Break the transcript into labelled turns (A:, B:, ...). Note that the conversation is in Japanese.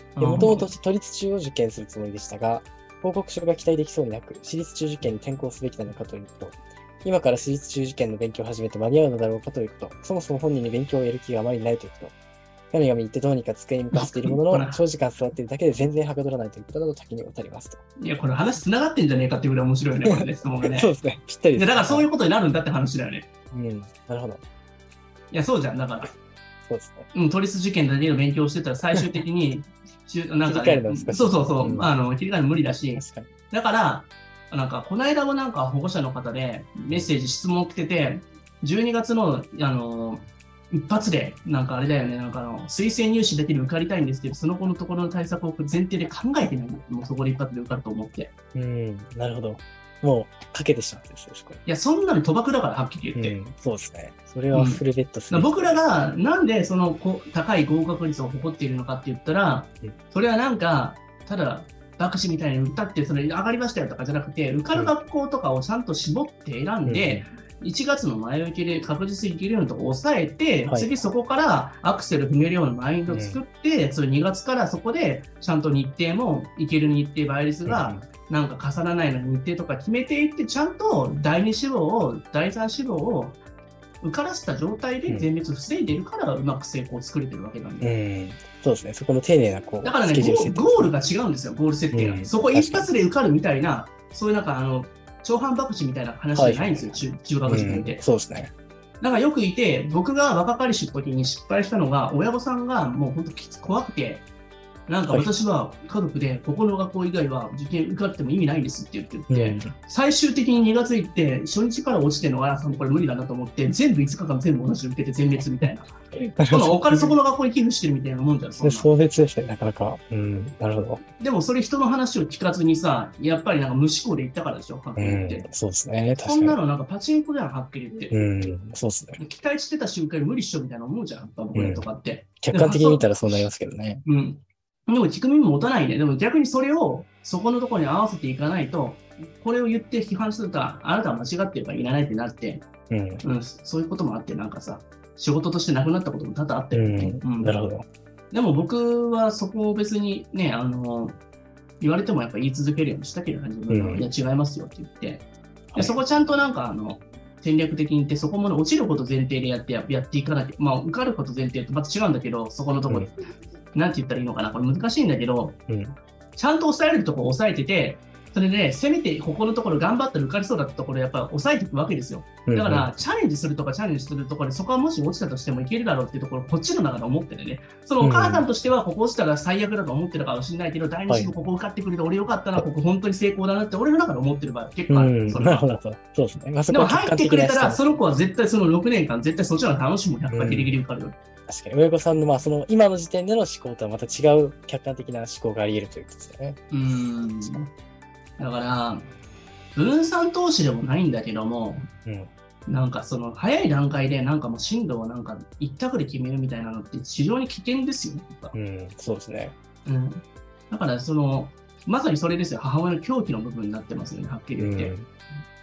A: で、もともと都立中を受験するつもりでしたが、報告書が期待できそうになく、私立中受験に転校すべきなのかということ、今から私立中受験の勉強を始めて間に合うのだろうかということ、そもそも本人に勉強をやる気があまりないということ、神々言ってどうにか机に向かっているものの、 長時間座っているだけで全然はかどらないということなど多岐にわたりますと。
B: いや、これ話つながってんじゃねえかっていうぐらい面白いよ ね、これね、質問がね。
A: そうですね、ぴったり
B: い
A: で
B: や
A: す。、
B: だからそういううことになるんだって話だよね。
A: うん、なるほど、
B: いや、そうじゃん。だから、
A: そうですね。
B: うん、都立受験だけの勉強をしてたら最終的に、しゅなんか、
A: 切り替えるのは難しい
B: そうそうそう、
A: うん
B: あの、切り替えるの無理だし、
A: 確かに。
B: だから、なんか、この間もなんか保護者の方でメッセージ、質問来てて、12月の、あの、一発で、なんかあれだよね、なんかあの、推薦入試だけで受かりたいんですけど、その子のところの対策を前提で考えてないんだよもうそこで一発で受かると思って。
A: うん、なるほど。もう、かけてしまってるんですね、そこに
B: いや、そんなの賭博だから、はっきり
A: う
B: 言って。
A: ん、そうですね。それはフルベッドす
B: だから
A: る。
B: 僕らがなんでそのこ高い合格率を誇っているのかって言ったら
A: うん、
B: それはなんか、ただ、博士みたいに歌って、それ上がりましたよとかじゃなくて、受かる学校とかをちゃんと絞って選んで、1月の前受けで確実にいけるようなとこ抑えて、
A: はい
B: 次そこからアクセル踏めるようなマインドを作って、それ2月からそこでちゃんと日程もいける日程倍率
A: うん、
B: がなんか重ならないのに日程とか決めていって、ちゃんと第2志望を、第3志望を受からせた状態で
A: うん
B: 全滅を防いでるから、うまく成功を作れてるわけなん
A: う
B: で。
A: ん、そうですね。そこの丁寧な、こう、
B: だから
A: ス
B: ね
A: ケジュール
B: ゴ
A: 設定。
B: ー、ゴールが違うんですよ、ゴール設定が。
A: うん
B: そこ一発で受かるみたいな、そういうなんかあの、長反博士みたいな話じゃないんですよ、中中学受験って
A: うん。そうですね。
B: なんかよくいて、僕が若かりし時に失敗したのが、親御さんがもう本当きつ怖くて、なんか
A: はい
B: 私は家族で、ここの学校以外は受験受かっても意味ないんですって言って
A: う
B: て、
A: ん
B: 最終的に2月行って、初日から落ちてるのが、これ無理だなと思って、全部5日間全部同じ受けて全滅みたいな。そのお金そこの学校に寄付してるみたいなもんじゃん。そんな
A: そう ですですね、なかなか。うん、なるほど。
B: でもそれ人の話を聞かずにさ、やっぱりなんか無思考で行ったからでしょ、学
A: う
B: 校
A: ん
B: って。、
A: そうですね、確
B: そ
A: か
B: ん
A: に
B: な。のなんかパチンコじゃん、はっきり言って。
A: うん、そうですね。
B: 期待してた瞬間に無理っしょみたいな思うじゃん、僕らとかって。
A: 客観的に見たらそうなりますけどね。
B: うん。でも聞く耳も持たないね。でも逆にそれをそこのところに合わせていかないと、これを言って批判すると、あなたは間違ってるからいらないってなって、
A: うん。
B: うん、そそういうこともあって、なんかさ、仕事としてなくなったことも多々あって、
A: う
B: うん
A: ん、なるほど。
B: でも僕はそこを別にね、あの、言われてもやっぱ言い続けるようにしたけどね、自分は
A: うん
B: いや違いますよって言って、
A: は
B: で
A: い
B: そこちゃんとなんかあの、戦略的に言って、そこもね、落ちること前提でやってややっていかなきゃ、まあ、受かること前提とまた違うんだけど、そこのところ、なんて言ったらいいのかな、これ難しいんだけど、
A: うん、
B: ちゃんと抑えれるところを抑えてて、それで、せめてここのところ頑張ったら受かりそうだったところをやっぱり抑えていくわけですよ。だから、チャレンジするとかチャレンジするとかで、そこはもし落ちたとしてもいけるだろうっていうところ、こっちの中で思ってるね。そのお母さんとしては、ここ落ちたら最悪だと思ってるかもしれないけど、第2志望ここ受かってくれて、俺よかったな、ここ本当に成功だなって、俺の中で思ってる場合、結
A: うん、
B: 構あ
A: う
B: る。
A: ん、
B: それ
A: なるほ
B: は
A: ど。なるほどそうですね。 まあ、そ
B: で
A: こ
B: も
A: は
B: 入
A: 客
B: っ
A: 観
B: てく
A: 的
B: れ
A: な
B: たら、
A: 視
B: その子は絶対その6年間、絶対そっちの方が楽しむ、100
A: うん
B: ギリギリ受かるよ。
A: 確かに、親御さんの、まあ、その、今の時点での思考とはまた違う客観的な思考があり得るということですよね。
B: うーん。だから、分散投資でもないんだけども、
A: うん。
B: なんかその早い段階でなんかもう進路をなんか一択で決めるみたいなのって非常に危険ですよね。やっぱ
A: うん、そうですね。
B: うん、だからその、まさにそれですよ、母親の狂気の部分になってますよね、はっきり
A: う
B: 言っ